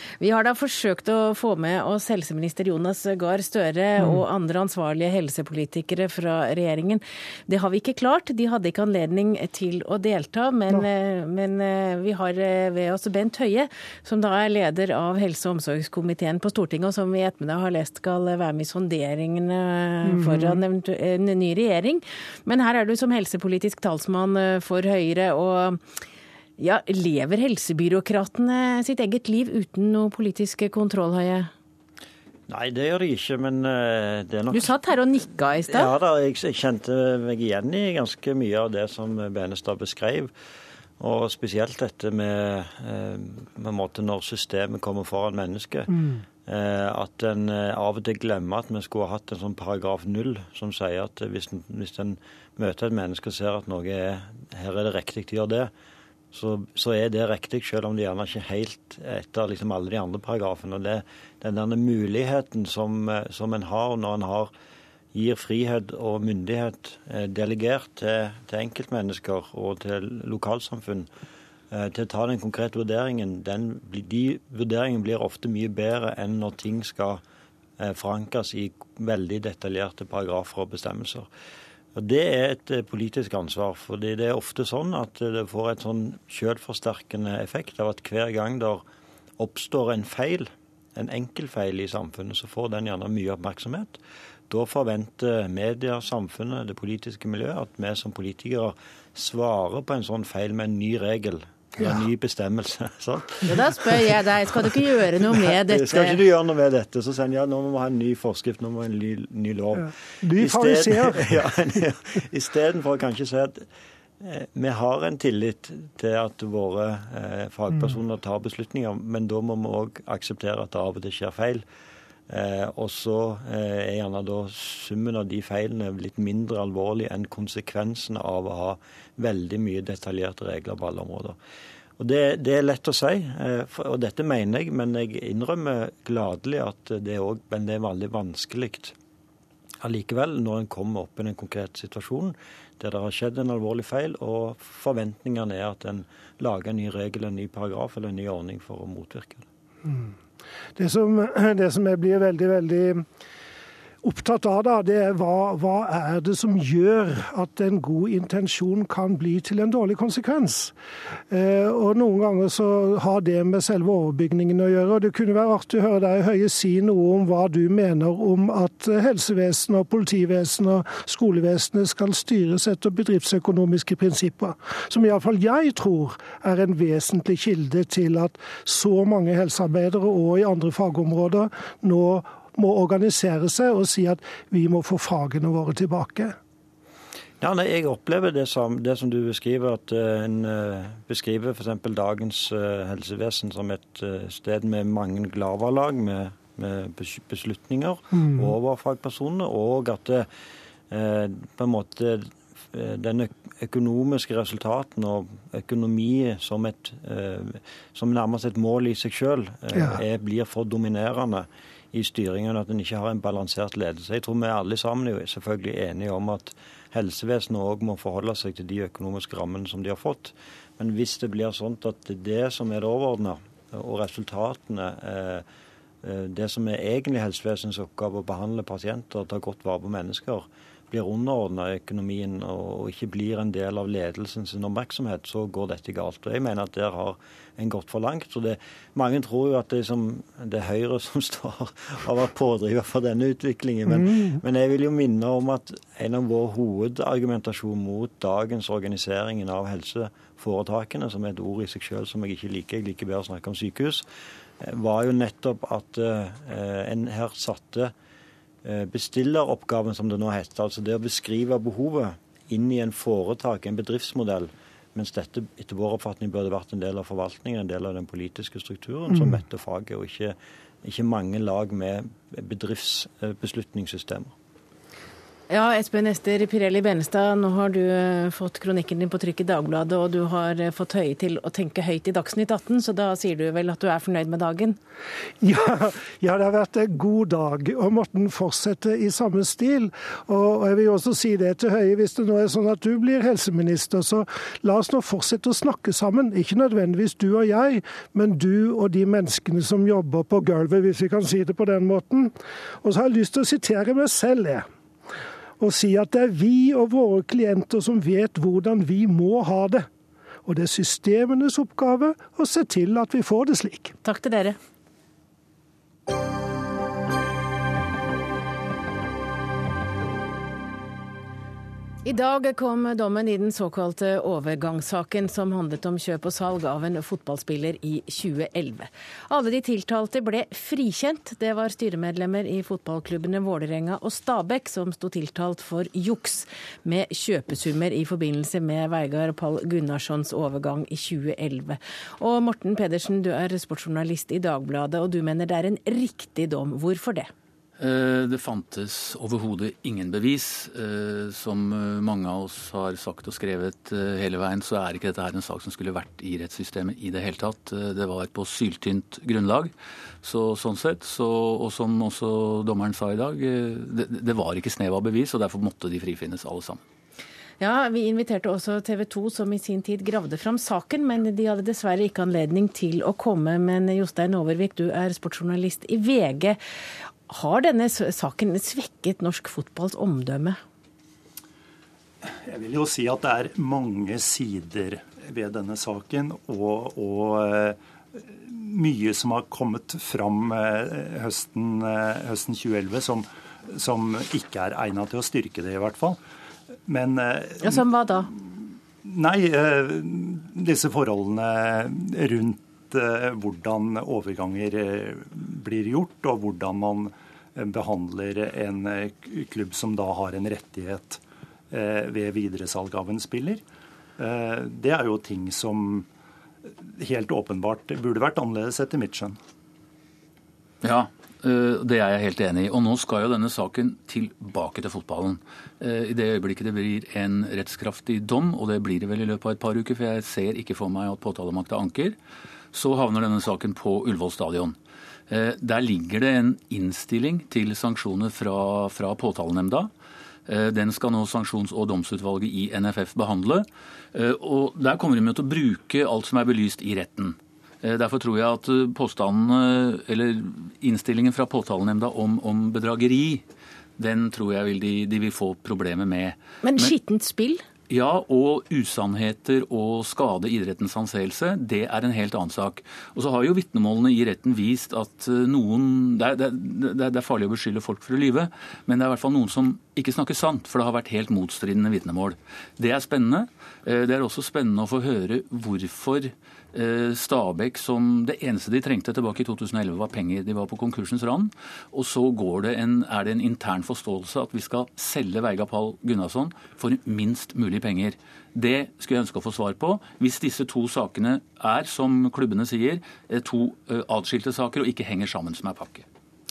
Vi har da forsøkt å få med oss helseminister Jonas Gahr Støre mm. og andre ansvarlige helsepolitikere fra regjeringen. Det har vi ikke klart. De hadde ikke anledning til å delta. Men, ja. Eh, men eh, vi har eh, ved oss Bent Høie, som da er leder av helse- og omsorgskomiteen på Stortinget, og som vi i ettermiddag har lest skal være med i sonderingene mm. foran en ny regjering. Men her er du som helsepolitisk talsmann for Høyre. og og ja, lever helsebyråkratene sitt eget liv uten noe politisk kontroll, Høie? Nei, det gjør de ikke, men eh, det er nok Du satt her og nikka i stad? Ja da, jeg, kjente meg igjen i ganske mye av det som Benestad beskrev. Og spesielt dette med, eh, med måte når systemet kommer foran mennesket. Mm. Eh, at en av og til glemmer at vi skulle ha hatt en sånn paragraf null som sier at hvis en, hvis en møter et menneske og ser at noe er, her er det riktig å gjøre det, så, så, er det riktig, selv om det gjerne ikke helt etter liksom alle de andre paragrafene. Det, den denne muligheten som, som en har når en har, gir frihet og myndighet eh, delegert til, til, enkeltmennesker og til lokalsamfunn eh, til å ta den konkrete vurderingen, den, de vurderingene blir ofte mye bedre enn når ting skal eh, forankres i veldig detaljerte paragrafer og bestemmelser. Og Det er et eh, politisk ansvar. fordi det er ofte sånn at det får et sånn selvforsterkende effekt av at hver gang det oppstår en feil, en enkelfeil i samfunnet, så får den gjerne mye oppmerksomhet. Da forventer media, samfunnet, det politiske miljøet at vi som politikere svarer på en sånn feil med en ny regel ja. en ny bestemmelse. Sant? Ja, da spør jeg deg, skal du ikke gjøre noe med dette? Skal ikke du gjøre noe med dette? Så sier han ja, nå må vi ha en ny forskrift, nå må vi ha en ny, ny lov. Ja. Ny fariseer. ja, Istedenfor å kanskje si at eh, vi har en tillit til at våre eh, fagpersoner tar beslutninger, men da må vi òg akseptere at det av og til skjer feil. Eh, og så eh, er gjerne da summen av de feilene litt mindre alvorlig enn konsekvensene av å ha veldig mye detaljerte regler på alle områder. Og det, det er lett å si, eh, og dette mener jeg, men jeg innrømmer gladelig at det, også, men det er veldig vanskelig allikevel når en kommer opp i den konkrete situasjonen der det har skjedd en alvorlig feil, og forventningene er at en lager en ny regel, en ny paragraf eller en ny ordning for å motvirke det. Mm. Det som, det som jeg blir veldig, veldig opptatt av, da, det er hva, hva er det som gjør at en god intensjon kan bli til en dårlig konsekvens. Eh, og Noen ganger så har det med selve overbygningen å gjøre. og Det kunne være artig å høre deg Høie si noe om hva du mener om at helsevesenet, og politivesenet og skolevesenet skal styres etter bedriftsøkonomiske prinsipper. Som iallfall jeg tror er en vesentlig kilde til at så mange helsearbeidere og i andre fagområder nå må organisere seg og si at vi må få fagene våre tilbake. Ja, nei, Jeg opplever det som, det som du beskriver, at uh, en uh, beskriver f.eks. dagens uh, helsevesen som et sted med mange glavalag, med, med beslutninger mm. over fagpersonene, og at det, på en måte den økonomiske resultaten og økonomi som, et, som nærmest et mål i seg selv ja. blir for dominerende i styringen, at en ikke har en balansert ledelse. Jeg tror vi alle sammen er selvfølgelig enige om at helsevesenet òg må forholde seg til de økonomiske rammene som de har fått. Men hvis det blir sånn at det er det som er det overordna, og resultatene eh, eh, det som er egentlig helsevesenets oppgave, å behandle pasienter ta godt vare på mennesker, blir underordna økonomien og ikke blir en del av ledelsens oppmerksomhet, så går dette galt. Og Jeg mener at der har en gått for langt. Så det, mange tror jo at det, som, det er Høyre som står, har vært pådriver for denne utviklingen. Men, mm. men, jeg vil jo minne om at en av vår hovedargumentasjon mot dagens organisering av helseforetakene, som er et ord i seg selv som jeg ikke liker, jeg liker bedre å snakke om sykehus, eh, var jo nettopp at uh, en her satte Eh, bestilleroppgaven, som det nå heter, altså det å beskrive behovet inn i en foretak, en bedriftsmodell, mens dette etter vår oppfatning burde vært en del av forvaltningen, en del av den politiske strukturen, som mm. møtte faget, og ikke, ikke mange lag med bedriftsbeslutningssystemer. Ja, Espen Ester Pirelli Benestad, nå har du eh, fått kronikken din på trykk i Dagbladet, og du har eh, fått Høie til å tenke høyt i Dagsnytt 18, så da sier du vel at du er fornøyd med dagen? Ja, ja det har vært en god dag, og Morten fortsetter i samme stil. Og jeg vil også si det til Høie, hvis det nå er sånn at du blir helseminister, så la oss nå fortsette å snakke sammen. Ikke nødvendigvis du og jeg, men du og de menneskene som jobber på gulvet, hvis vi kan si det på den måten. Og så har jeg lyst til å sitere meg selv. jeg og si at det er vi og våre klienter som vet hvordan vi må ha det. Og det er systemenes oppgave å se til at vi får det slik. Takk til dere. I dag kom dommen i den såkalte overgangssaken som handlet om kjøp og salg av en fotballspiller i 2011. Alle de tiltalte ble frikjent. Det var styremedlemmer i fotballklubbene Vålerenga og Stabæk som sto tiltalt for juks med kjøpesummer i forbindelse med Veigard Pall Gunnarssons overgang i 2011. Og Morten Pedersen, du er sportsjournalist i Dagbladet, og du mener det er en riktig dom. Hvorfor det? Eh, det fantes overhodet ingen bevis. Eh, som eh, mange av oss har sagt og skrevet hele veien, så er ikke dette her en sak som skulle vært i rettssystemet i det hele tatt. Det var på syltynt grunnlag. Så, sånn sett, så, og som også dommeren sa i dag, det, det var ikke snev av bevis, og derfor måtte de frifinnes alle sammen. Ja, Vi inviterte også TV 2, som i sin tid gravde fram saken, men de hadde dessverre ikke anledning til å komme. Men Jostein Overvik, du er sportsjournalist i VG. Har denne saken svekket norsk fotballs omdømme? Jeg vil jo si at det er mange sider ved denne saken. Og, og eh, mye som har kommet fram eh, høsten, eh, høsten 2011 som, som ikke er egnet til å styrke det, i hvert fall. Men ja, Som hva da? Nei, disse forholdene rundt hvordan overganger blir gjort, og hvordan man behandler en eh, klubb som da har en rettighet eh, ved videresalg av en spiller. Eh, det er jo ting som helt åpenbart burde vært annerledes etter mitt skjønn. Ja, det er jeg helt enig i. Og nå skal jo denne saken tilbake til fotballen. I det øyeblikket det blir en rettskraftig dom, og det blir det vel i løpet av et par uker, for jeg ser ikke for meg at påtalemakta anker, så havner denne saken på Ullevål stadion. Eh, der ligger det en innstilling til sanksjoner fra, fra påtalenemnda. Eh, den skal nå sanksjons- og domsutvalget i NFF behandle. Eh, og Der kommer de til å bruke alt som er belyst i retten. Derfor tror jeg at påstandene, eller innstillingen fra påtalenemnda om, om bedrageri, den tror jeg vil de, de vil få problemer med. Men skittent spill? Ja, og usannheter og skade idrettens anseelse, det er en helt annen sak. Og så har jo vitnemålene i retten vist at eh, noen det er, det, er, farlig å beskylde folk for å lyve, men det er i hvert fall noen som ikke snakker sant, for det har vært helt motstridende vitnemål. Det er spennende. Eh, det er også spennende å få høre hvorfor Stabæk som det eneste de trengte tilbake i 2011, var penger. De var på konkursens rand. Og så det en, er det en intern forståelse at vi skal selge Veiga Pall Gunnarsson for minst mulig penger. Det skulle jeg ønske å få svar på. Hvis disse to sakene er, som klubbene sier, eh, to adskilte atskilte saker og ikke henger sammen som er pakke.